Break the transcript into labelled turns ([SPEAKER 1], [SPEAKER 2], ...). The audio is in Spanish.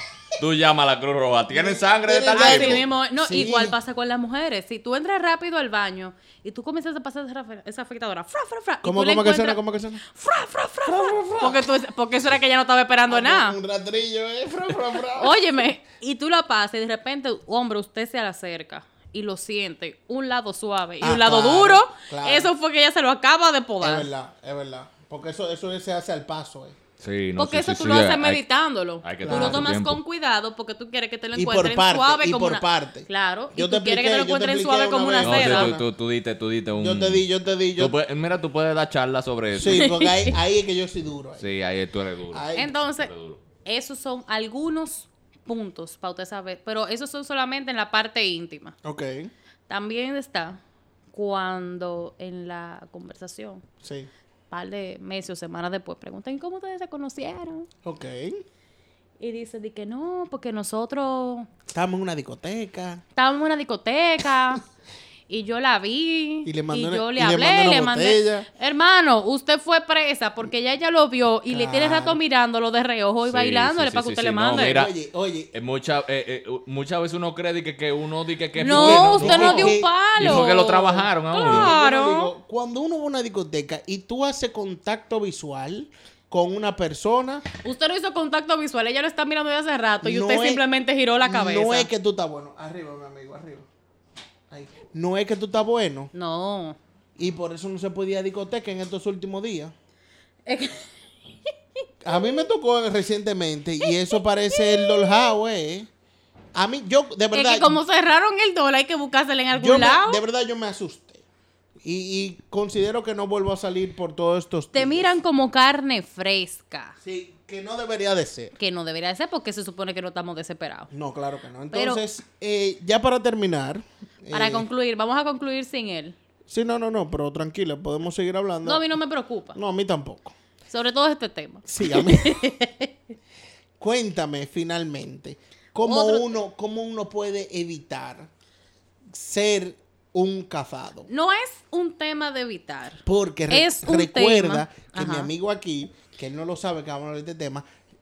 [SPEAKER 1] Tú llamas a la Cruz Roja. ¿Tienen sangre de
[SPEAKER 2] Tienen
[SPEAKER 1] tal
[SPEAKER 2] sangre.
[SPEAKER 3] Así
[SPEAKER 2] Algo.
[SPEAKER 1] tipo?
[SPEAKER 3] mismo,
[SPEAKER 2] pues,
[SPEAKER 3] no,
[SPEAKER 2] Sí.
[SPEAKER 3] igual pasa con las mujeres. Si tú entras rápido al baño y tú comienzas a pasar esa, rafe- esa afectadora, fra, fra, fra, y
[SPEAKER 2] ¿Cómo,
[SPEAKER 3] tú le
[SPEAKER 2] cómo que suena?
[SPEAKER 3] encuentras-
[SPEAKER 2] ¿Cómo que suena?
[SPEAKER 3] fra, fra, fra, fra, Porque, tú- porque eso era que ella no estaba esperando nada.
[SPEAKER 2] Un ratrillo, eh. Fra, fra, fra.
[SPEAKER 3] Óyeme, y tú la pasas y de repente, hombre, usted se la acerca y lo siente, un lado suave y
[SPEAKER 2] Ah,
[SPEAKER 3] un lado
[SPEAKER 2] claro,
[SPEAKER 3] duro,
[SPEAKER 2] claro.
[SPEAKER 3] eso fue que ella se lo acaba de
[SPEAKER 2] Es
[SPEAKER 3] podar.
[SPEAKER 2] verdad, es verdad. Porque eso, eso se hace al paso, eh.
[SPEAKER 1] Sí,
[SPEAKER 3] porque eso tú lo haces meditándolo. tú lo tomas con cuidado porque tú quieres que te lo
[SPEAKER 2] Y por
[SPEAKER 3] encuentren
[SPEAKER 2] parte,
[SPEAKER 3] suave
[SPEAKER 2] y
[SPEAKER 3] como
[SPEAKER 2] por
[SPEAKER 3] una
[SPEAKER 2] parte.
[SPEAKER 3] Claro,
[SPEAKER 2] Yo
[SPEAKER 3] y
[SPEAKER 2] te
[SPEAKER 3] tú quieres que
[SPEAKER 2] expliqué,
[SPEAKER 3] te
[SPEAKER 2] yo
[SPEAKER 3] lo
[SPEAKER 2] te
[SPEAKER 3] encuentren
[SPEAKER 2] expliqué
[SPEAKER 3] suave
[SPEAKER 2] una
[SPEAKER 3] como una
[SPEAKER 2] vez.
[SPEAKER 1] No, sí,
[SPEAKER 3] seda.
[SPEAKER 1] tú, tú, tú diste, tú diste un...
[SPEAKER 2] Yo te di, yo te di, yo
[SPEAKER 1] Tú puedes- mira, tú puedes dar charlas sobre eso.
[SPEAKER 2] Sí, porque ahí, ahí es que yo soy duro. ahí.
[SPEAKER 1] Sí, ahí tú eres duro.
[SPEAKER 2] Ahí.
[SPEAKER 3] Entonces,
[SPEAKER 1] Súper duro.
[SPEAKER 3] esos son algunos puntos para usted saber, pero esos son solamente en la parte íntima.
[SPEAKER 2] Ok,
[SPEAKER 3] También está cuando en la conversación,
[SPEAKER 2] sí.
[SPEAKER 3] par de meses o semanas después, preguntan cómo ustedes se conocieron.
[SPEAKER 2] Ok.
[SPEAKER 3] Y dice de que no, porque nosotros
[SPEAKER 2] Estábamos en una discoteca.
[SPEAKER 3] estábamos en una discoteca. Y yo la vi.
[SPEAKER 2] Y le mandó una-
[SPEAKER 3] yo
[SPEAKER 2] y
[SPEAKER 3] le
[SPEAKER 2] le
[SPEAKER 3] hablé,
[SPEAKER 2] mandó una
[SPEAKER 3] le mandé.
[SPEAKER 2] botella.
[SPEAKER 3] Hermano, usted fue presa porque ella ya lo vio y le tiene
[SPEAKER 2] Claro.
[SPEAKER 3] rato mirándolo de reojo y
[SPEAKER 1] Sí,
[SPEAKER 3] bailándole
[SPEAKER 1] sí, sí,
[SPEAKER 3] para que
[SPEAKER 1] sí,
[SPEAKER 3] usted
[SPEAKER 1] sí,
[SPEAKER 3] le
[SPEAKER 1] no,
[SPEAKER 3] mande.
[SPEAKER 1] mira,
[SPEAKER 2] Oye, oye.
[SPEAKER 1] Eh, mucha- eh, eh, u- muchas veces uno cree de que, que uno dice que...
[SPEAKER 3] No,
[SPEAKER 2] que-
[SPEAKER 3] usted no
[SPEAKER 2] que-
[SPEAKER 3] dio un
[SPEAKER 2] que-
[SPEAKER 3] palo.
[SPEAKER 1] Y fue que lo trabajaron a uno.
[SPEAKER 3] Claro.
[SPEAKER 2] Yo digo, cuando uno va a una discoteca y tú haces contacto visual con una persona,
[SPEAKER 3] Usted no hizo contacto visual, ella lo está mirando ya hace rato y
[SPEAKER 2] No
[SPEAKER 3] usted
[SPEAKER 2] es-
[SPEAKER 3] simplemente giró la cabeza.
[SPEAKER 2] no es que tú estás bueno. Arriba, mi amigo, arriba. Ahí. No es que tú estás bueno.
[SPEAKER 3] No.
[SPEAKER 2] Y por eso no se podía discoteca en estos últimos días.
[SPEAKER 3] Es que-
[SPEAKER 2] A mí me tocó recientemente y eso parece el dollhouse, eh. A mí, yo, de
[SPEAKER 3] Es
[SPEAKER 2] verdad.
[SPEAKER 3] que como cerraron el dólar, hay que buscársela en
[SPEAKER 2] yo
[SPEAKER 3] algún
[SPEAKER 2] me-
[SPEAKER 3] lado.
[SPEAKER 2] de verdad, yo me asusté. Y, y considero que no vuelvo a salir por todos estos.
[SPEAKER 3] Te
[SPEAKER 2] días.
[SPEAKER 3] miran como carne fresca.
[SPEAKER 2] Sí, que no debería de ser.
[SPEAKER 3] Que no debería de ser porque se supone que no estamos desesperados.
[SPEAKER 2] No, claro que no.
[SPEAKER 3] Pero-
[SPEAKER 2] Entonces, eh, ya para terminar.
[SPEAKER 3] Para
[SPEAKER 2] eh,
[SPEAKER 3] concluir, vamos a concluir sin él.
[SPEAKER 2] Sí, no, no, no, pero tranquila, podemos seguir hablando.
[SPEAKER 3] No, a mí no me preocupa.
[SPEAKER 2] No, a mí tampoco.
[SPEAKER 3] Sobre todo este tema.
[SPEAKER 2] Sí, a mí. Cuéntame finalmente, ¿cómo
[SPEAKER 3] Otro-
[SPEAKER 2] uno, ¿cómo uno puede evitar ser un cazado?
[SPEAKER 3] No es un tema de evitar.
[SPEAKER 2] Porque re-
[SPEAKER 3] Es un
[SPEAKER 2] recuerda
[SPEAKER 3] tema.
[SPEAKER 2] que mi
[SPEAKER 3] Ajá.
[SPEAKER 2] amigo aquí, que él no lo sabe, que vamos a hablar de este tema,